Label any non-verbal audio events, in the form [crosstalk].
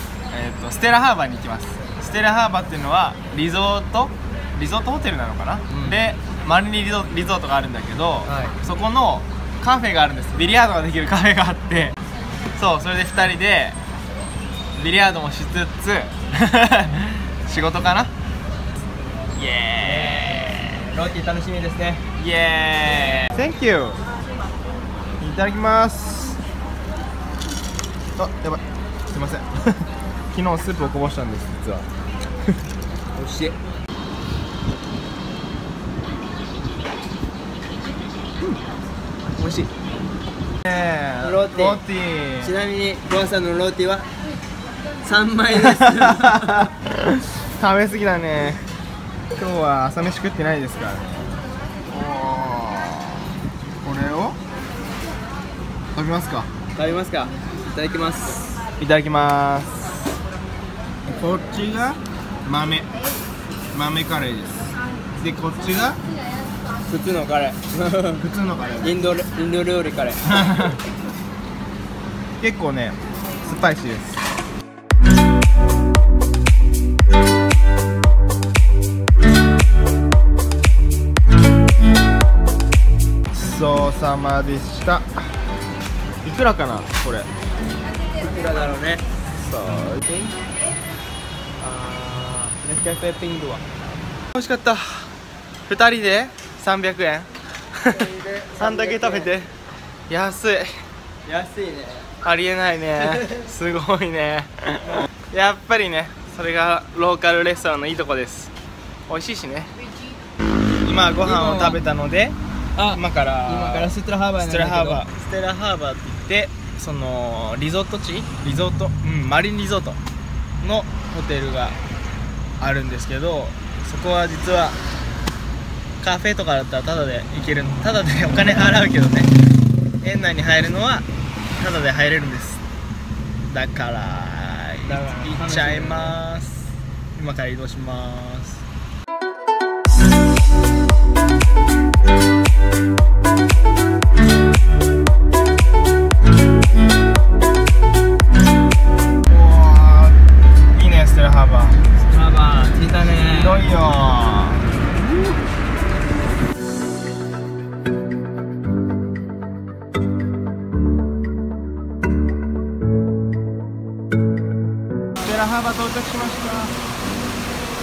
えー、とステラハーバーに行きます。ステラハーバーっていうのはリゾート？リゾートホテルなのかな、うん。でマリニリゾリゾートがあるんだけど、はい。そこのカフェがあるんです。ビリヤードができるカフェがあって。そうそれで2人でビリヤードもしつつ [laughs] 仕事かな？イエローティー楽しみですね。ーイイエーイ。Thank you. いただきます。あやばい。すいません。[laughs] 昨日スープをこぼしたんです実は。美味しい美味しい。えローティローティちなみにゴアさんのローティーは？[laughs] 3枚です。食べ過ぎだね。今日は朝飯食ってないですから。ねおー。これを？食べますか？食べますか？いただきます。いただきます。こっちが豆。豆カレーです。でこっちが普通のカレー。普通のカレーインドレインド料理カレー。[laughs] 結構ねスパイシーです。ごちそうさまでした。いくらかなこれ。いくらだろうね。さああーネスカフェピングは美味しかった。2人で300円。あんだけ食べて。安い。安いね。ありえないね。[laughs] すごいね。やっぱりねそれがローカルレストランのいいとこです。美味しいしね。今ご飯を食べたのであ今から今からステラハーバーステラハーバー。ステラハーバーって言ってそのリゾート地？リゾート？うんマリンリゾートのホテルがあるんですけどそこは実はカフェとかだったらタダで行けるタダでお金払うけどね。園内に入るのはタダで入れるんです。だから行っちゃいます。今から移動します。いいねステラハーバー。ハーバー着いたね。広いよ到着しました。